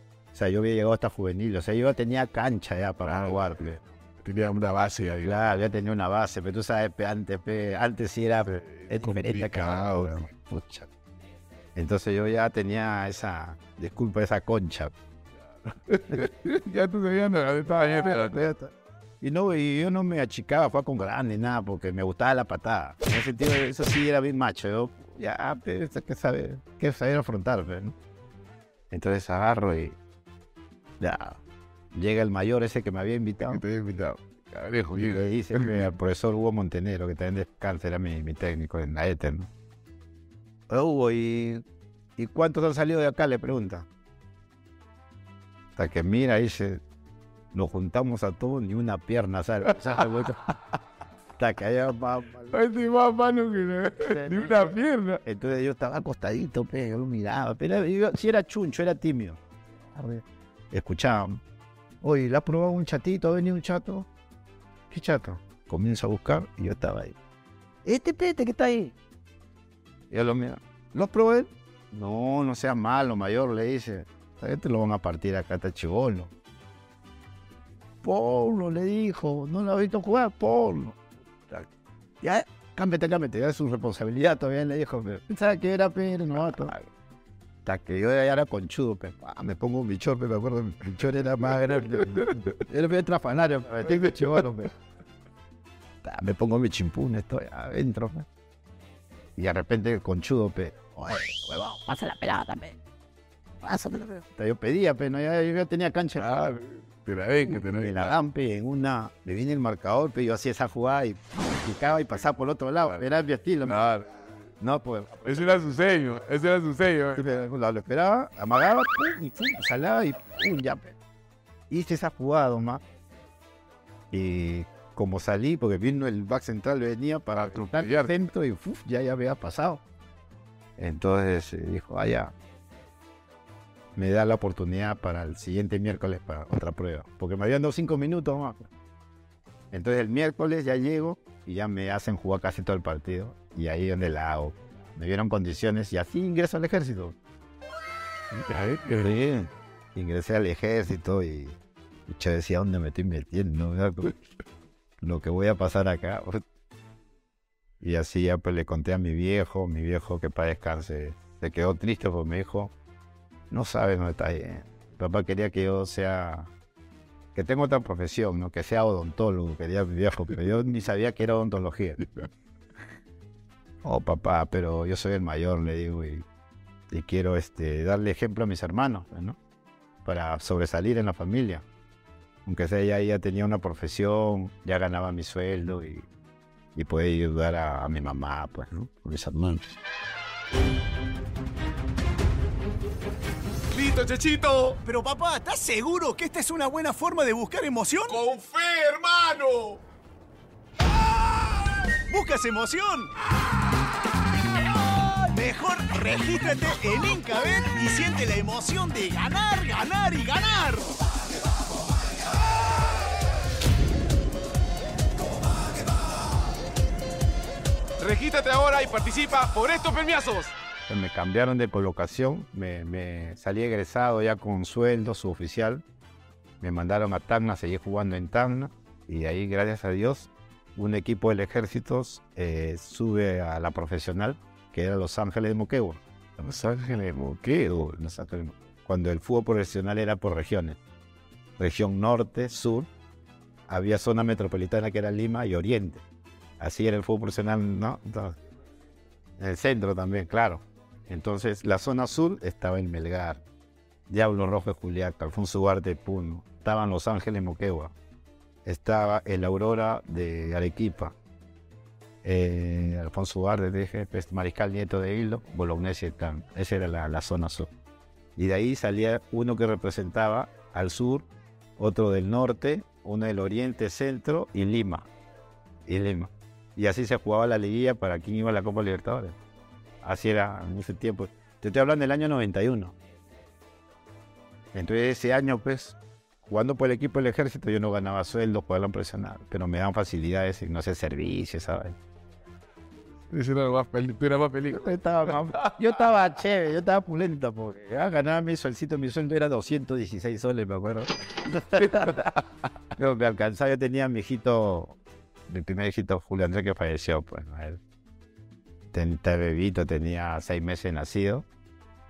O sea, yo había llegado hasta juvenil, o sea, yo ya tenía cancha ya para jugar. pe. Tenía una base ahí. Claro, ya tenía una base, pero tú sabes, pe, antes, pe, antes sí era es diferente acá. Pucha. Entonces yo ya tenía esa, disculpa, esa concha. ya tú sabías, no, estaba bien, pero- Y no, y yo no me achicaba, fue con grande, nada, porque me gustaba la patada. En ese sentido, eso sí era bien macho. Yo, ya, pero hay que saber, que saber afrontar, ¿no? Entonces agarro y ya, llega el mayor ese que me había invitado. que te había invitado. Cabrejo, Y le dice que al profesor Hugo Montenegro, que también descansa, era mi, mi técnico en la ETER, Hugo, ¿y, ¿y cuántos han salido de acá? Le pregunta. Hasta que mira, dice, nos juntamos a todos, ni una pierna sale. Hasta que haya más- más- Este mano que ni una pierna. Entonces yo estaba acostadito, pe, yo miraba, pero yo, si era chuncho, era tímido. Escuchaba, oye, ¿le has probado un chatito? ¿Ha venido un chato? ¿Qué chato? Comienzo a buscar y yo estaba ahí. Este pete que está ahí. Y yo lo miro, ¿lo él? No, no seas malo, mayor, le dice. Esta te lo van a partir acá, está chivolo. Pablo le dijo, no lo ha visto jugar, Pablo. Ya, cámbiate, cámbiate, ya es su responsabilidad todavía, le dijo. Pensaba que era pero no, Hasta que yo ya era conchudo, pe. Me pongo mi short, pe, me acuerdo, mi short era más grande. Era bien trafanario, me pe. Ta, Me pongo mi chimpún, estoy adentro, pe. Y de repente conchudo, pe, oye, huevón, pasa la pelada también. Pásame la pelada. Yo pedía, pe, no, ya, yo ya tenía cancha. Ah, te la ven, que te la En ven. la Gampe, en una, me viene el marcador, pe, yo hacía esa jugada y picaba y pasaba por el otro lado. Era mi estilo. No, pues, Ese era su sello, ese era su sello. lo esperaba, amagaba, pum, y pum, salaba y pum, ya. Hice esa jugada más. Y como salí, porque vino el back central, venía para el centro y uf, ya, ya había pasado. Entonces eh, dijo, ah, ya. Me da la oportunidad para el siguiente miércoles para otra prueba. Porque me habían dado cinco minutos más. Entonces el miércoles ya llego y ya me hacen jugar casi todo el partido. Y ahí donde la. Me dieron condiciones y así ingreso al ejército. Sí. Ingresé al ejército y yo decía, ¿dónde me estoy metiendo? Lo que voy a pasar acá. Y así ya pues le conté a mi viejo, mi viejo que para descanse, se quedó triste porque me dijo, no sabes dónde está bien. Papá quería que yo sea, que tenga otra profesión, ¿no? que sea odontólogo, quería mi viejo, pero yo ni sabía que era odontología. Oh, papá, pero yo soy el mayor, le digo, y, y quiero este, darle ejemplo a mis hermanos, ¿no? Para sobresalir en la familia. Aunque sea ya, ya tenía una profesión, ya ganaba mi sueldo y, y podía ayudar a, a mi mamá, pues, ¿no? Con mis hermanos. ¡Listo, Chechito! Pero papá, ¿estás seguro que esta es una buena forma de buscar emoción? ¡Con fe, hermano! ¿Buscas emoción? Mejor regístrate en Incabet y siente la emoción de ganar, ganar y ganar. Regístrate ahora y participa por estos premiazos. Me cambiaron de colocación, me, me salí egresado ya con sueldo suboficial. Me mandaron a Tacna, seguí jugando en Tacna. Y ahí, gracias a Dios, un equipo del ejército eh, sube a la profesional, que era Los Ángeles de Moquegua. Los Ángeles Moqueo. Los Ángeles de Moquegua. Cuando el fútbol profesional era por regiones. Región norte, sur. Había zona metropolitana que era Lima y Oriente. Así era el fútbol profesional, ¿no? En el centro también, claro. Entonces, la zona sur estaba en Melgar, Diablo Rojo de Juliaca, Alfonso Ugarte de Puno, estaban Los Ángeles Moquegua, estaba el Aurora de Arequipa, eh, Alfonso Ugarte, dije, pues, Mariscal Nieto de Hilo, Bolognesi y Tan. Esa era la, la zona sur. Y de ahí salía uno que representaba al sur, otro del norte, uno del oriente, centro y Lima. Y Lima. Y así se jugaba la liguilla para quien iba a la Copa Libertadores. Así era en ese tiempo. Te estoy hablando del año 91. Entonces ese año, pues, jugando por el equipo del ejército, yo no ganaba sueldo, jugaba presionar, pero me daban facilidades y no sé, servicios, ¿sabes? Más tú eras más película. Yo estaba, más- yo estaba chévere, yo estaba pulenta porque ah, ganaba mi suelcito, mi sueldo era 216 soles, me acuerdo. Me alcanzaba, yo tenía a mi hijito, mi primer hijito Julio Andrés que falleció, pues, bebito, tenía seis meses nacido.